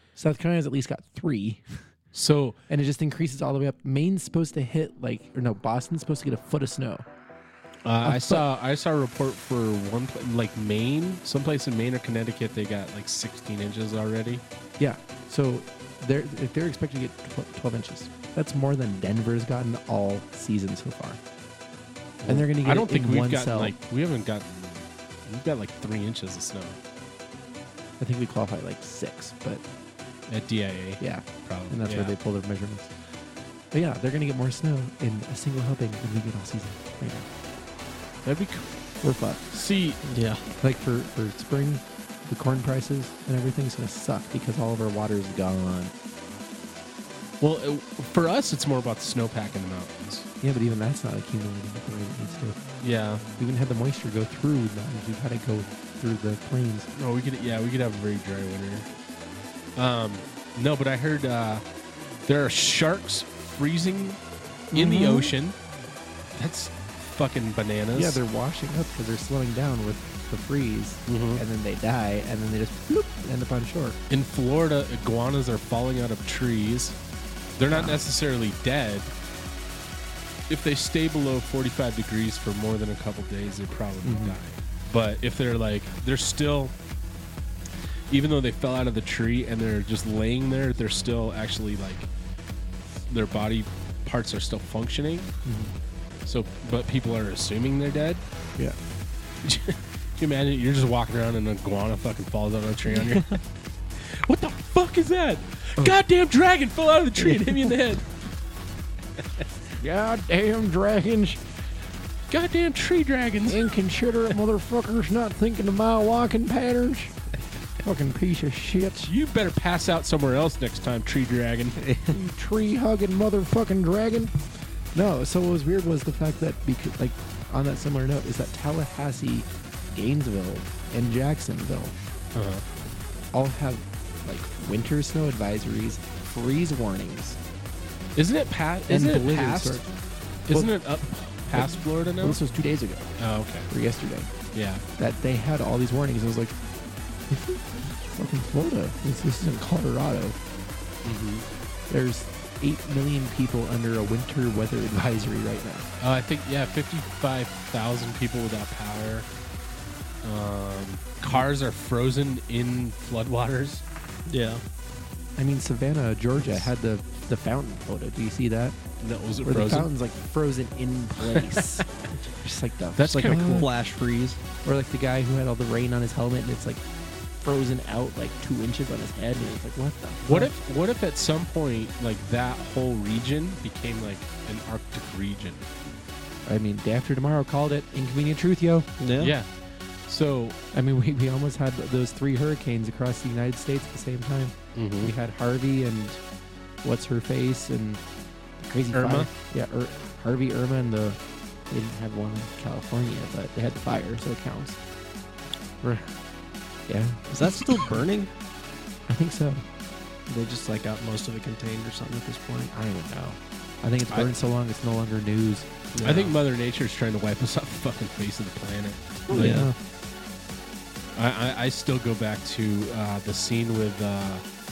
South Carolina's at least got three, So, and it just increases all the way up. Maine's supposed to hit like, or no, Boston's supposed to get a foot of snow. Uh, I saw I saw a report for one pla- like Maine, someplace in Maine or Connecticut, they got like 16 inches already. Yeah. So they're if they're expected to get tw- 12 inches. That's more than Denver's gotten all season so far. And they're going to get I don't it think in we've one gotten cell. like we haven't gotten we've got like three inches of snow I think we qualify like six, but at DIA. yeah, probably. and that's yeah. where they pull their measurements. But yeah, they're going to get more snow in a single helping than we get all season. Right now. That'd be cool. We're fucked. See, Yeah. Like for for spring, the corn prices and everything's going to suck because all of our water is gone. well, it, for us, it's more about the snowpack in the mountains. Yeah, but even that's not accumulating at the rate it needs to. Yeah. We even had the moisture go through the mountains. We've had it go through the plains. No, we could. Yeah, we could have a very dry winter. Um, no, but I heard uh, there are sharks freezing in the Mhm. ocean. That's fucking bananas. Yeah, they're washing up because they're slowing down with the freeze, Mhm. and then they die, and then they just bloop, end up on shore. In Florida, iguanas are falling out of trees. They're not necessarily dead. If they stay below 45 degrees for more than a couple days, they probably die. But if they're like, they're still, even though they fell out of the tree and they're just laying there, they're still actually like, their body parts are still functioning. So, but people are assuming they're dead. Yeah. Can you imagine you're just walking around and an iguana fucking falls out of a tree on you? what the fuck is that? Oh. Goddamn dragon fell out of the tree and hit me in the head. Goddamn dragons, Goddamn tree dragons. inconsiderate motherfuckers, not thinking of my walking patterns. Fucking piece of shit. You better pass out somewhere else next time, tree dragon. tree hugging motherfucking dragon. No, so what was weird was the fact that because like on that similar note is that Tallahassee, Gainesville, and Jacksonville Uh-huh. all have like winter snow advisories, freeze warnings, Isn't it past? Isn't and it blizzards. past? Well, Isn't it up past Florida now? this was two days ago Oh, okay. or yesterday Yeah. that they had all these warnings. I was like, this is fucking Florida. This, this isn't Colorado. Mm-hmm. There's eight million people under a winter weather advisory right now. Uh, I think yeah, 55,000 people without power. Um, cars are frozen in floodwaters. Yeah. I mean, Savannah, Georgia had the the fountain photo. Do you see that? No, was it Where the frozen? fountain's like frozen in place. Just like the That's It's like a kinda cool. flash freeze. or like the guy who had all the rain on his helmet and it's like frozen out like two inches on his head and it's like what the What fuck? if what if at some point like that whole region became like an Arctic region? I mean, day after tomorrow called it inconvenient truth, yo. Yeah. So I mean, we, we almost had th- those three hurricanes across the United States at the same time. We had Harvey and what's her face and crazy Irma? fire. Yeah, Ir- Harvey, Irma, and the they didn't have one in California, but they had the fire, so it counts. We're- yeah, Is that still burning? I think so. They just like got most of it contained or something at this point. I don't know. I think it's I- burned so long it's no longer news. I think Mother Nature's trying to wipe us off the fucking face of the planet. Like, Oh, yeah. I, I, I still go back to uh, the scene with uh,